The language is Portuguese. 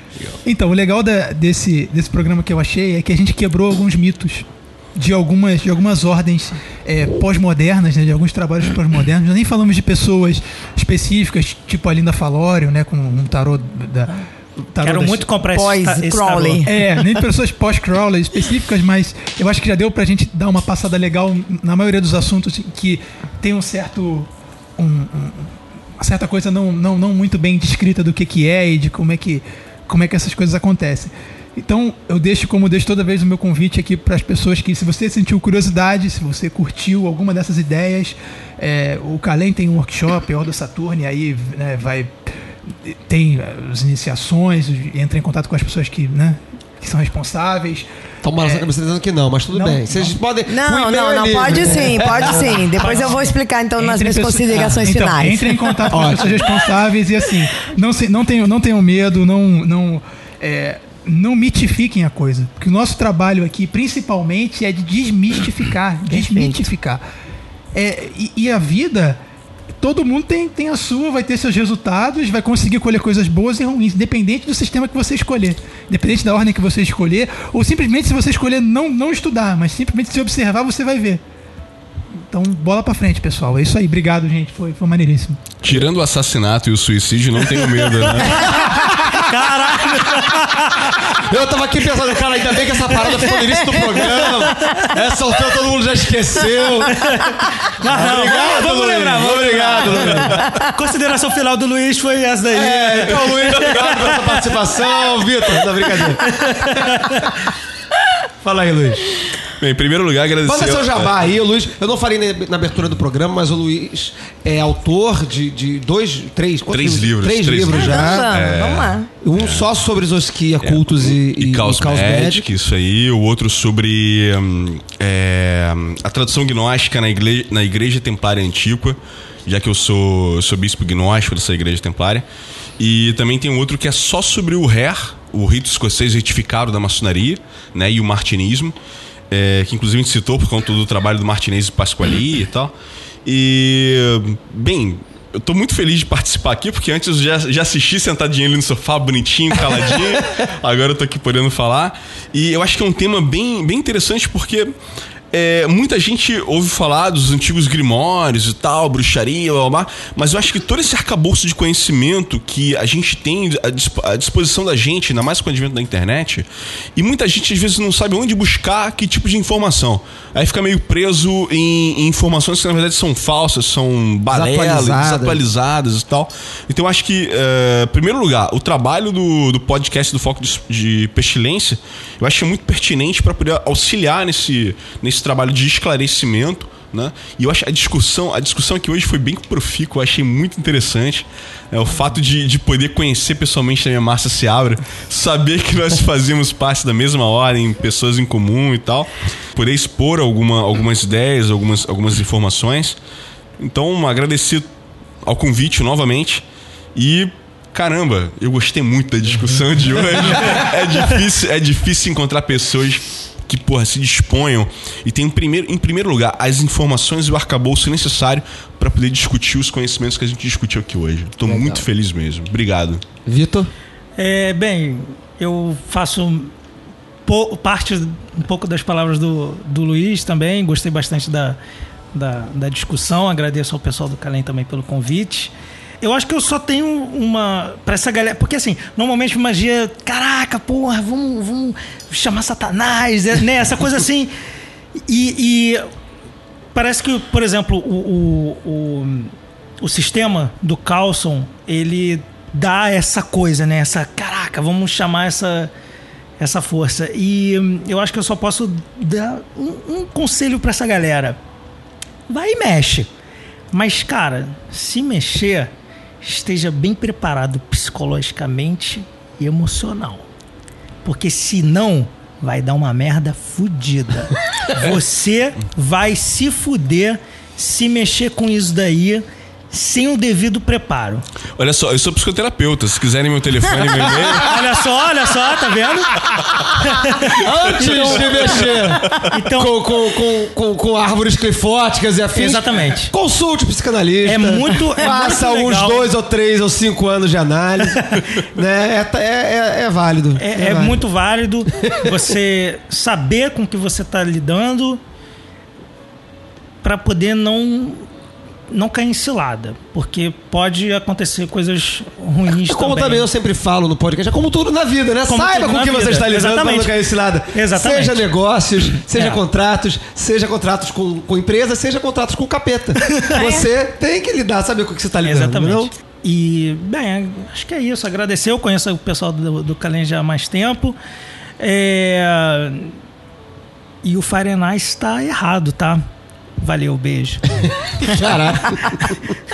Então, o legal da- desse, desse programa que eu achei é que a gente quebrou alguns mitos de algumas, de algumas ordens é, pós-modernas, né, de alguns trabalhos pós-modernos. Nós nem falamos de pessoas específicas, tipo a Linda Falório, né, com um tarô da. Tarô Quero muito comprar esse, Pós esse Crowley. tarô. É, nem pessoas pós-crawler específicas, mas eu acho que já deu pra gente dar uma passada legal na maioria dos assuntos que tem um certo. um- um- uma certa coisa não, não, não muito bem descrita do que, que é e de como é que, como é que essas coisas acontecem. Então, eu deixo como deixo toda vez o meu convite aqui para as pessoas que, se você sentiu curiosidade, se você curtiu alguma dessas ideias, é, o Calem tem um workshop, Ordo Saturno, e aí né, vai tem as iniciações, entra em contato com as pessoas que, né, que são responsáveis. Então, Mara, você está dizendo que não, mas tudo Não, bem. Vocês podem. Não, não, é não. livre. Pode sim, pode sim. Depois eu vou explicar então nas Entre minhas pessoas- considerações então, finais. Entre em contato com as pessoas responsáveis e assim, não, se, não, tenham, não tenham medo, não, não, é, não mitifiquem a coisa. Porque o nosso trabalho aqui, principalmente, é de desmistificar. desmitificar. É, e, e a vida, todo mundo tem, tem a sua, vai ter seus resultados, vai conseguir colher coisas boas e ruins, independente do sistema que você escolher. Independente da ordem que você escolher, ou simplesmente se você escolher não, não estudar, mas simplesmente se observar, você vai ver. Então, bola pra frente, pessoal. É isso aí. Obrigado, gente. Foi, foi maneiríssimo. Tirando o assassinato e o suicídio, não tenho medo, né? Eu tava aqui pensando, cara, ainda bem que essa parada ficou no início do programa. Essa altura todo mundo já esqueceu. obrigado, vamos Luiz. lembrar, vamos Obrigado, Luiz. Consideração final do Luiz foi essa daí. É, então, Luiz, obrigado pela sua participação. Vitor, não, brincadeira. Fala aí, Luiz. Bem, em primeiro lugar, agradecer. Manda seu jabá aí, o Luiz. Eu não falei na- na abertura do programa, mas o Luiz é autor de, de dois, três, quantos Três livros, Três, três livros livros. já. Vamos lá. Um só sobre Zosquia, cultos e, e Caos Caos Magic, isso aí. O outro sobre hum, é, a tradução gnóstica na igreja, na igreja Templária Antíqua, já que eu sou, sou bispo gnóstico dessa igreja templária. E também tem um outro que é só sobre o RER, o rito escocês retificado da maçonaria, né, e o martinismo, é, que inclusive a gente citou por conta do trabalho do Martinez e Pasquali e tal. E, bem, eu tô muito feliz de participar aqui, porque antes eu já, já assisti sentadinho ali no sofá, bonitinho, caladinho. Agora eu tô aqui podendo falar. E eu acho que é um tema bem, bem interessante, porque é, muita gente ouve falar dos antigos grimórios e tal, bruxaria, blá, blá, blá, mas eu acho que todo esse arcabouço de conhecimento que a gente tem à disp- à disposição da gente, ainda mais com o advento da internet, e muita gente às vezes não sabe onde buscar que tipo de informação. Aí fica meio preso em, em informações que na verdade são falsas, são balelas, Desatualizadas. e tal. Então eu acho que, eh, em primeiro lugar, o trabalho do, do podcast do Foco de, de Pestilência, eu acho que é muito pertinente para poder auxiliar nesse, nesse trabalho de esclarecimento. Né? E eu acho a discussão, a discussão aqui hoje foi bem profícua, eu achei muito interessante. É, o fato de, de poder conhecer pessoalmente a minha Márcia Seabra, saber que nós fazíamos parte da mesma ordem, pessoas em comum e tal, poder expor alguma, algumas ideias, algumas, algumas informações. Então, agradecer ao convite novamente e caramba, eu gostei muito da discussão de hoje. É difícil, é difícil encontrar pessoas que porra se disponham e tem em primeiro, em primeiro lugar as informações e o arcabouço necessário para poder discutir os conhecimentos que a gente discutiu aqui hoje. Tô muito feliz mesmo. Obrigado. Vitor? É, bem, eu faço parte um pouco das palavras do, do Luiz também. Gostei bastante da, da, da discussão. Agradeço ao pessoal do Calem também pelo convite. Eu acho que eu só tenho uma. Pra essa galera. Porque assim, normalmente magia. Caraca, porra, vamos, vamos chamar Satanás, é, né? Essa coisa assim. E. e parece que, por exemplo, o, o, o, o sistema do Carlson, ele dá essa coisa, né? Essa. Caraca, vamos chamar essa essa força. E eu acho que eu só posso dar um, um conselho pra essa galera. Vai e mexe. Mas, cara, se mexer, esteja bem preparado psicologicamente e emocional. Porque senão vai dar uma merda fudida. Você vai se fuder se mexer com isso daí sem o devido preparo. Olha só, eu sou psicoterapeuta. Se quiserem meu telefone, meu e-mail. Olha só, olha só, tá vendo? Antes de mexer Então, com, com, com, com, com árvores clifóticas e afins. Exatamente. Consulte o psicanalista. É muito- é Faça muito uns legal. dois ou três ou cinco anos de análise. né? É, é, é- é válido. É, é válido. muito válido você saber com que você está lidando para poder não não cair em cilada, porque pode acontecer coisas ruins É Como também. também eu sempre falo no podcast, é como tudo na vida, né? Como Saiba com o que você vida. está lidando para não cair cilada. Exatamente. Seja negócios, seja É. contratos, seja contratos com, com empresa, seja contratos com capeta. Você tem que lidar, saber com o que você está lidando, Exatamente. não? E, bem, acho que é isso. Agradecer. Eu conheço o pessoal do, do Calen já há mais tempo. É, E o Fahrenheit está errado, tá? Valeu, beijo. Caraca.